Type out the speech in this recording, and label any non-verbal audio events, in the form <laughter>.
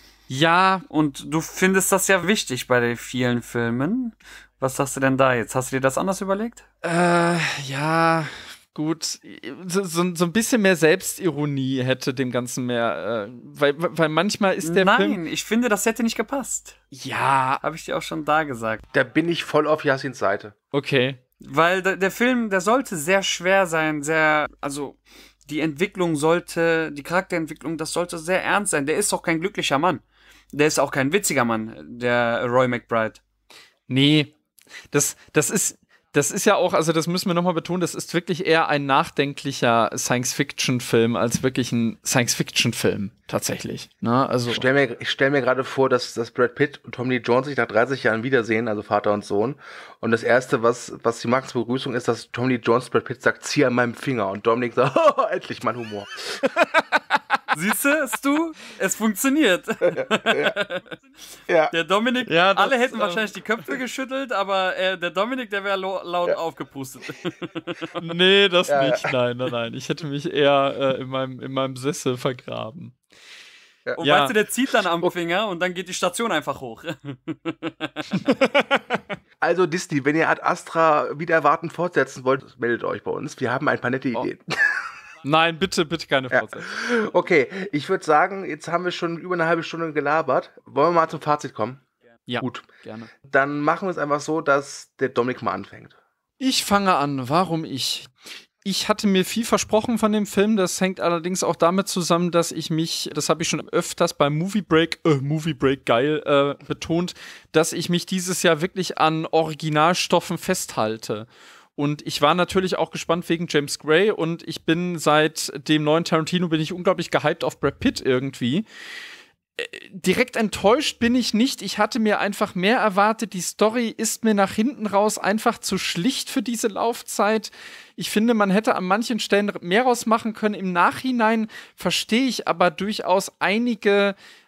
Ja. Und du findest das ja wichtig bei den vielen Filmen. Was sagst du denn da jetzt? Hast du dir das anders überlegt? Äh, ja, gut, so, so, so, ein bisschen mehr Selbstironie hätte dem Ganzen mehr, äh, weil, weil manchmal ist der Nein, Film. Nein, ich finde, das hätte nicht gepasst. Ja. Habe ich dir auch schon da gesagt. Da bin ich voll auf Yasins Seite. Okay. Weil der, der Film, der sollte sehr schwer sein, sehr, also die Entwicklung sollte, die Charakterentwicklung, das sollte sehr ernst sein. Der ist auch kein glücklicher Mann. Der ist auch kein witziger Mann, der Roy McBride. Nee, das, das ist, das ist ja auch, also das müssen wir nochmal betonen, das ist wirklich eher ein nachdenklicher Science-Fiction-Film als wirklich ein Science-Fiction-Film, tatsächlich. Ne? Also ich stelle mir, stell mir gerade vor, dass, dass Brad Pitt und Tommy Jones sich nach 30 Jahren wiedersehen, also Vater und Sohn. Und das Erste, was, was sie machen zur Begrüßung, ist, dass Tommy Jones Brad Pitt sagt, zieh an meinem Finger. Und Dominik sagt, <laughs> oh, endlich mein Humor. <laughs> Siehst du, es funktioniert. ja. ja. Der Dominik, ja, alle hätten wahrscheinlich die Köpfe geschüttelt, aber äh, der Dominik, der wäre laut ja. aufgepustet. <laughs> nee, das nicht. Nein, nein, nein. Ich hätte mich eher äh, in, meinem, in meinem Sessel vergraben. Ja. Und weißt du, der zieht dann am Finger und dann geht die Station einfach hoch. <laughs> also Disney, wenn ihr Ad Astra wieder erwarten fortsetzen wollt, meldet euch bei uns. Wir haben ein paar nette oh. Nein, bitte, bitte keine Fortsetzung. Ja. Okay, ich würde sagen, jetzt haben wir schon über eine halbe Stunde gelabert. Wollen wir mal zum Fazit kommen? Ja. Gut. Gerne. Dann machen wir es einfach so, dass der Dominik mal anfängt. Ich fange an. Warum ich? Ich hatte mir viel versprochen von dem Film. Das hängt allerdings auch damit zusammen, dass ich mich, das habe ich schon öfters beim Movie Break, äh, Movie Break geil äh, betont, dass ich mich dieses Jahr wirklich an Originalstoffen festhalte. Und ich war natürlich auch gespannt wegen James Gray und ich bin seit dem neuen Tarantino bin ich unglaublich gehypt auf Brad Pitt irgendwie. Äh, direkt enttäuscht bin ich nicht. Ich hatte mir einfach mehr erwartet. Die Story ist mir nach hinten raus einfach zu schlicht für diese Laufzeit. Ich finde, man hätte an manchen Stellen mehr rausmachen können. Im Nachhinein verstehe ich aber durchaus einige